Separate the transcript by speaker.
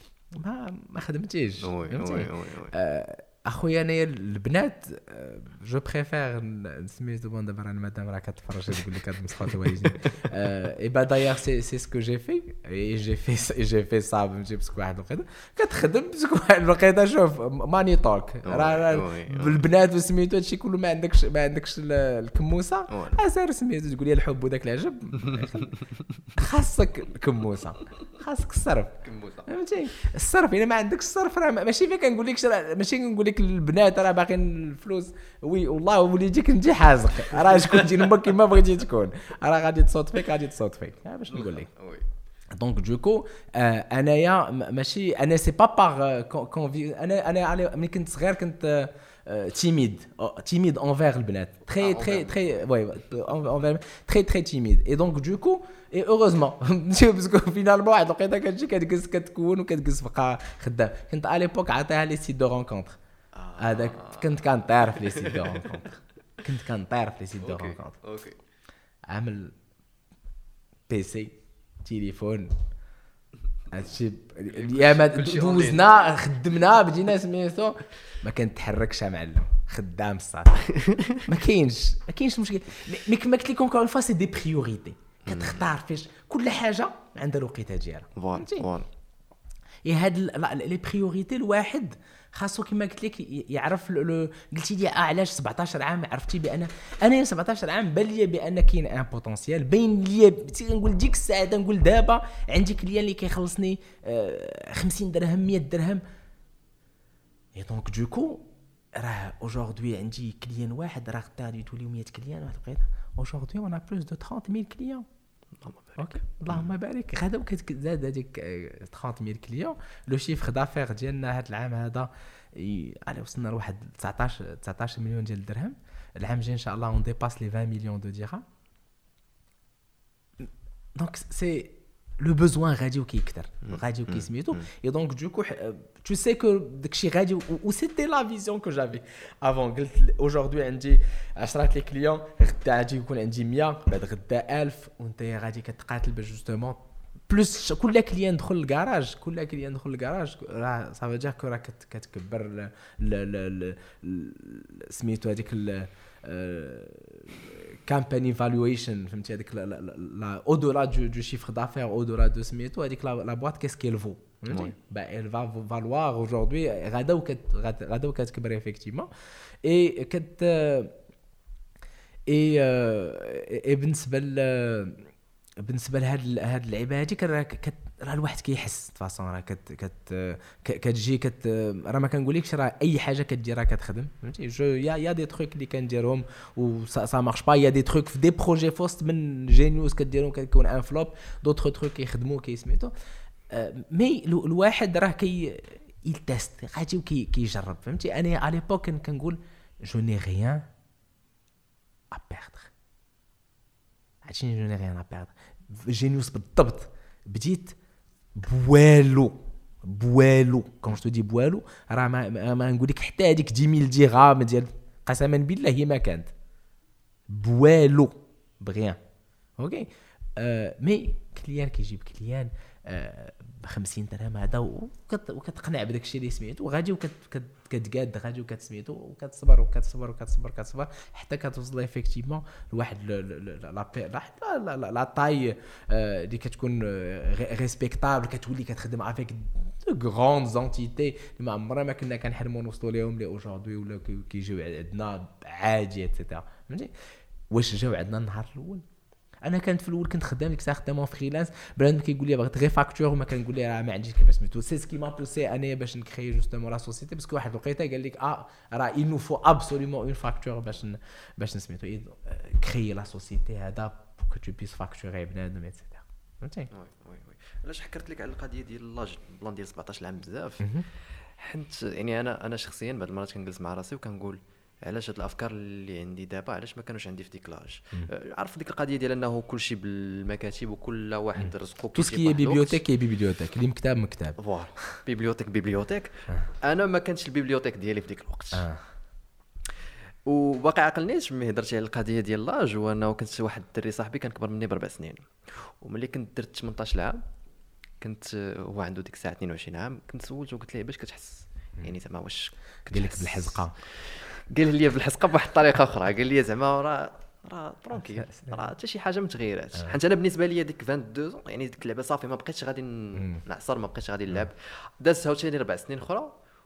Speaker 1: ما ما خدمتيش فهمتي؟
Speaker 2: وي وي وي
Speaker 1: آه، اخويا انايا البنات جو بريفير سميتو بون دابا راه المدام راه كتفرج تقول لك هاد مسخوط الوالدين إي با دايوغ سي سي سكو جي في إي جي في جي في صعب نجيب بسك واحد الوقيته. كتخدم بسك واحد الوقيته شوف ماني توك راه. بالبنات وسميتو هادشي كله ما عندكش ما عندكش ال- الكموسة.
Speaker 2: وي.
Speaker 1: اسير سميتو تقول لي الحب وداك العجب. خاصك الكموسه خاصك الصرف. فهمتي؟ الصرف إلا ما عندكش الصرف راه ماشي فين كنقول لك ماشي كنقول لك البنات راه باقيين الفلوس. وي والله وليديك انت حازق. راه شكون انت أمك كيما بغيتي تكون. راه غادي تصوت فيك غادي تصوت فيك. باش نقول لك. دونك دوكو آه انايا ماشي أنا سي با باغ أنا أنا ملي كنت صغير كنت تيميد تيميد انفير البنات تري تري تري وي تري تري تيميد اي دونك دوكو اي اوروزمون باسكو فينالمون واحد الوقيته كتجي كتكون وكتجلس بقى خدام كنت على ليبوك عطيها لي سيت دو رونكونتر هذاك كنت كنطير في لي سيت دو رونكونتر كنت كنطير في لي سيت دو رونكونتر
Speaker 2: أوكي.
Speaker 1: عامل بيسي تليفون. هادشي يا ما
Speaker 2: كلشي
Speaker 1: دوزنا خدمنا بدينا سميتو ما كنتحركش يا معلم. خدام الصاد ما كاينش ما كاينش مشكل. مي كما قلت لكم كون فوا سي دي بريوريتي كتختار فيش كل حاجة عندها الوقيتة ديالها
Speaker 2: فوالا؟ فوالا.
Speaker 1: هاد لي بريوريتي الواحد خاصو كما قلت لك يعرف قلتي لي آه علاش 17 عام عرفتي بان أنا 17 عام بان لي بأن كاين ان بوتونسيال باين لي نقول ديك الساعة نقول دابا عندي كليان اللي كيخلصني آه، 50 درهم 100 درهم. اي دونك دوكو راه اوجوردي عندي كليان واحد راه غدا غادي توليو 100 كليان واحد الوقيته اوجوردي اون بلوس دو 30000 كليان أوكي. اللهم بارك. غدا كتزاد هذيك آه، 30000 كليون لو شيفر دافير ديالنا هذا العام هذا على وصلنا لواحد 19 19 مليون ديال الدرهم. العام الجاي إن شاء الله اون ديباس لي 20 مليون دو درهم دونك سي لو بوزوان غادي وكيكثر غادي وكيسميتو اي دونك دوكو تو سي كو داكشي غادي و سيتي لا فيزيون كو جافي افون قلت اوجوردي عندي 10 لي كليون غدا غادي يكون عندي 100 بعد غدا 1000 وانت غادي كتقاتل باش جوستومون بلوس كل كليان دخل الكراج كل كليان دخل الكراج راه صافي دير كو راه كت- كتكبر ل- ل- ل- ل- سميتو هذيك كامباني فالويشن فهمتي هذيك لا اودولا دو دو شيفر دافير اودولا دو سميتو هذيك لا بواط كيس كيل فو
Speaker 2: Oui.
Speaker 1: bah elle va valoir aujourd'hui غدا وكت غدا وكتكبر effectivement et كت اي اي بالنسبة بالنسبة لهاد هاد اللعيبه هادي كت راه الواحد كيحس فاصون راه كت كت كتجي كت راه ما كنقولكش راه أي حاجة كدير راه كتخدم فهمتي؟ جو يا يا دي تروك اللي كنديرهم و سا مارش با يا دي تروك في دي بروجي فوست من جينيوس كديرهم كتكون ان فلوب دوطخ تروك كيخدموا كيسميتو مي الواحد راه كي يتست غادي وكيجرب فهمتي؟ أنا على ليبوك كنقول جو ني ريان ا بيردر عرفتي جو ني ريان ا بيردر جينيوس بالضبط. بديت بوالو بوالو كون جو دي بوالو راه ما, ما نقول لك حتى هذيك 10000 ديغام ديال قسما بالله هي ما كانت بوالو بغيان أوكي آه مي كليان كيجيب كليان آه ب 50 درهم هذا وكتقنع بداك الشيء اللي سمعته وغادي وكتقاد غادي وكتسميتو. وكتصبر وكتصبر وكتصبر وكتصبر حتى كتوصل افيكتيفمون لواحد لا طاي آه، اللي كتكون ريسبكتابل كتولي كتخدم افيك غروند زونتيتي اللي ما عمرنا ما كنا كنحلموا نوصلوا لهم لي اوجوردي ولا كيجيو عندنا عادي اتسيتيرا فهمتي واش جاو عندنا النهار الأول؟ أنا كانت في الأول كنت خدام ديك الساعة خدامة فريلانس بنادم كيقول لي بغيت غير فاكتور وما كنقول ليه ما عنديش كيفاش سميتو سي سكي ما بوسي انايا باش نكري جوستومون لا سوسيتي باسكو واحد الوقيته قال لك آه راه il nous faut absolument une facture باش باش نسميتو كري لا سوسيتي هذا بوكو تو بيس فاكتوري بنادم ايتترا فهمتي
Speaker 2: وي وي وي. علاش حكرت لك على القضية ديال لاج بلان ديال 17 عام بزاف. حنت يعني أنا أنا شخصيا بعض المرات كنجلس مع راسي وكنقول علاش هاد الأفكار اللي عندي دابا؟ علاش ما كانوش عندي في ديك لاج أه، عرف ديك القضية ديال أنه كل شيء بالمكاتب وكل واحد رزقو
Speaker 1: تو سكي بيبليوتيك هي بيبليوتيك اللي مكتاب مكتاب
Speaker 2: فوالا بيبليوتيك بيبليوتيك. أنا ما كانتش البيبليوتيك ديالي في ديك الوقت. آه. وباقي عقلنيش ملي هضرتي على القضية ديال لاج؟ هو انه كنت واحد الدري صاحبي كان كبر مني بربع سنين. وملي كنت درت 18 عام كنت هو عنده ديك الساعة 22 عام كنت سولته وقلت له باش كتحس؟ يعني زعما واش
Speaker 1: قال لك بالحزقة.
Speaker 2: قال لي بالحسقه بواحد الطريقة أخرى قال لي زعما راه راه ترونكيل راه حتى شي حاجة ما تغيرات آه. حيت أنا بالنسبة لي ديك 22 يعني ديك اللعبه صافي ما بقيتش غادي نعصر ما بقيتش غادي نلعب. دازت عاوتاني ربع سنين أخرى